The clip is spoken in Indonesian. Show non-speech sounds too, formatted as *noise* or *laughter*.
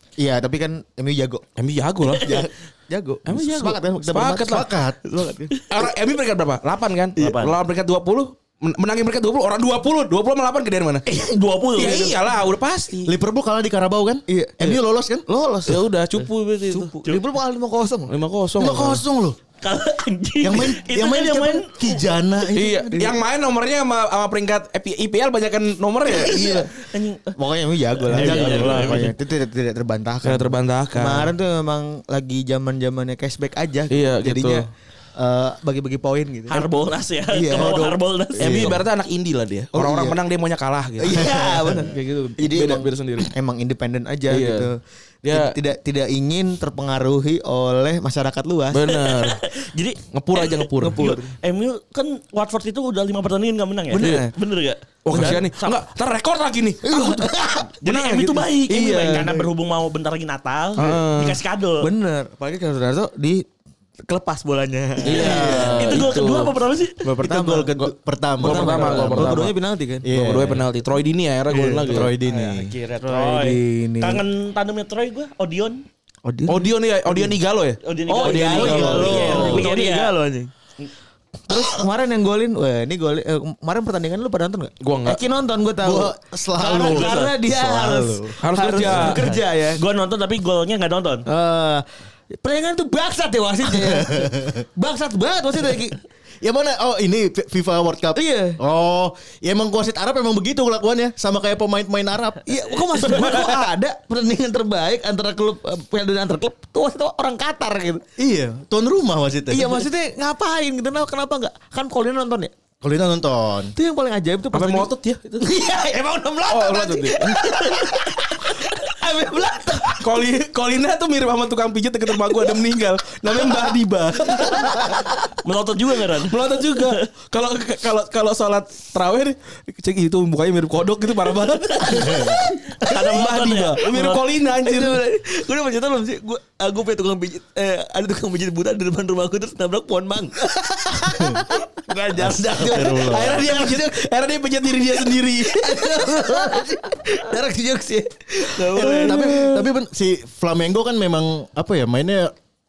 Iya, tapi kan MU *laughs* jago. Ya, MU jago loh. jago. Emang jago? Sepakat kan? Kita Sepakat lah. Sepakat. Sepakat kan? Orang Emi peringkat berapa? 8 kan? Delapan. Lawan peringkat 20 men- menangin peringkat 20 orang 20 20 sama 8 gedean mana? Eh, *laughs* 20 Ya gitu. iyalah udah pasti. Liverpool kalah di Karabau kan? Iya. MU lolos kan? Lolos. Ya udah cupu berarti itu. Liverpool kalah 5-0. 5-0. 5-0 loh. Kalau anjing. Yang main itu yang kan main yang siapa? main Kijana itu. Iya, yang main nomornya sama, sama peringkat eh, EP IPL banyakkan nomornya. Iya. anjing. Pokoknya MU jago lah. Iya, Jago jago lah lah, pokoknya. Itu tidak tidak terbantahkan. Karena terbantahkan. Kemarin tuh emang lagi zaman-zamannya cashback aja. Iya, Jadinya gitu. eh, bagi-bagi poin gitu. Harbolnas ya. Iya. Ke bawah Harbolnas. Emi ibaratnya anak indie lah dia. Oh, Orang-orang iya. menang dia maunya kalah *laughs* gitu. Iya, benar. Kayak gitu. Jadi beda emang- beda sendiri. Emang independen aja Iya. gitu. Dia- Tid- tidak tidak ingin terpengaruhi oleh masyarakat luas. Bener. Jadi Ngepur aja ngepur. Yo, MU kan Watford itu udah lima pertandingan gak menang ya? Bener. Iya. Bener gak? Wah kasihan nih. Enggak, ntar rekor lagi nih. Takut. Jadi MU Benar, itu gitu. baik, MU Iya. baik. Karena berhubung mau bentar lagi Natal, Heeh. dikasih kado. Bener. Apalagi kalau Ronaldo di kelepas bolanya. Iya. itu gol kedua apa pertama sih? Gol pertama. Gol kedu- pertama. Gol pertama, gol Gol pertama. keduanya penalti kan? Gol kedua penalti. Troy Dini ya, era golin lagi. Ah, iya. Troy Dini. Kira Troy Troy. Dini. Tangan tandemnya Troy gue, Odion. Odion. Odion ya, Odion Igalo ya? Odion Oh, Odion Igalo. Igalo. Iya, Odion Odion Igalo, Igalo, anjing. Terus kemarin yang golin, wah ini golin. eh, kemarin pertandingan lu pada nonton gak? Gua nggak. Eki nonton, gue tahu. Gua selalu. Karena, karena dia Selalu. harus, Harus kerja. kerja ya. Gue nonton tapi golnya gak nonton. Eh, pertandingan tuh bangsat ya wasitnya. *laughs* ya. bangsat banget ya, wasitnya Eki. Yang mana? Oh ini F- FIFA World Cup. Iya. Oh, ya emang wasit Arab emang begitu kelakuannya, sama kayak pemain-pemain Arab. Iya, kok maksud gue kok ada pertandingan terbaik antara klub eh, Piala Dunia antar klub tuh wasit orang Qatar gitu. Iya, tuan rumah wasitnya. Iya maksudnya ngapain gitu? Nah, kenapa nggak? Kan kalau dia nonton ya. Kalau kita nonton. Itu yang paling ajaib tuh Sampai pertandingan- melotot ya. *laughs* Iya, emang udah Oh, melotot. melotot anjing. dia. iya. *laughs* Ambil belakang. Koli, Kolina tuh mirip sama tukang pijit deket rumah gue ada meninggal. Namanya *laughs* Mbah Diba. Melotot juga gak Ran? Melotot juga. Kalau kalau kalau sholat terawih nih, cek itu mukanya mirip kodok gitu parah banget. Eh, *laughs* Ada Mbah melotot Diba. ya? Mirip Kolina anjir. Gue udah cerita belum sih? Gue aku punya tukang pijit. Eh, ada tukang pijit buta di depan rumah gue terus nabrak pohon mang. *laughs* Gak jas Akhirnya dia pijit, akhirnya dia pijit diri dia sendiri. Darah sih jokes ya. Nggak boleh. Eh, tapi tapi ben, si Flamengo kan memang apa ya mainnya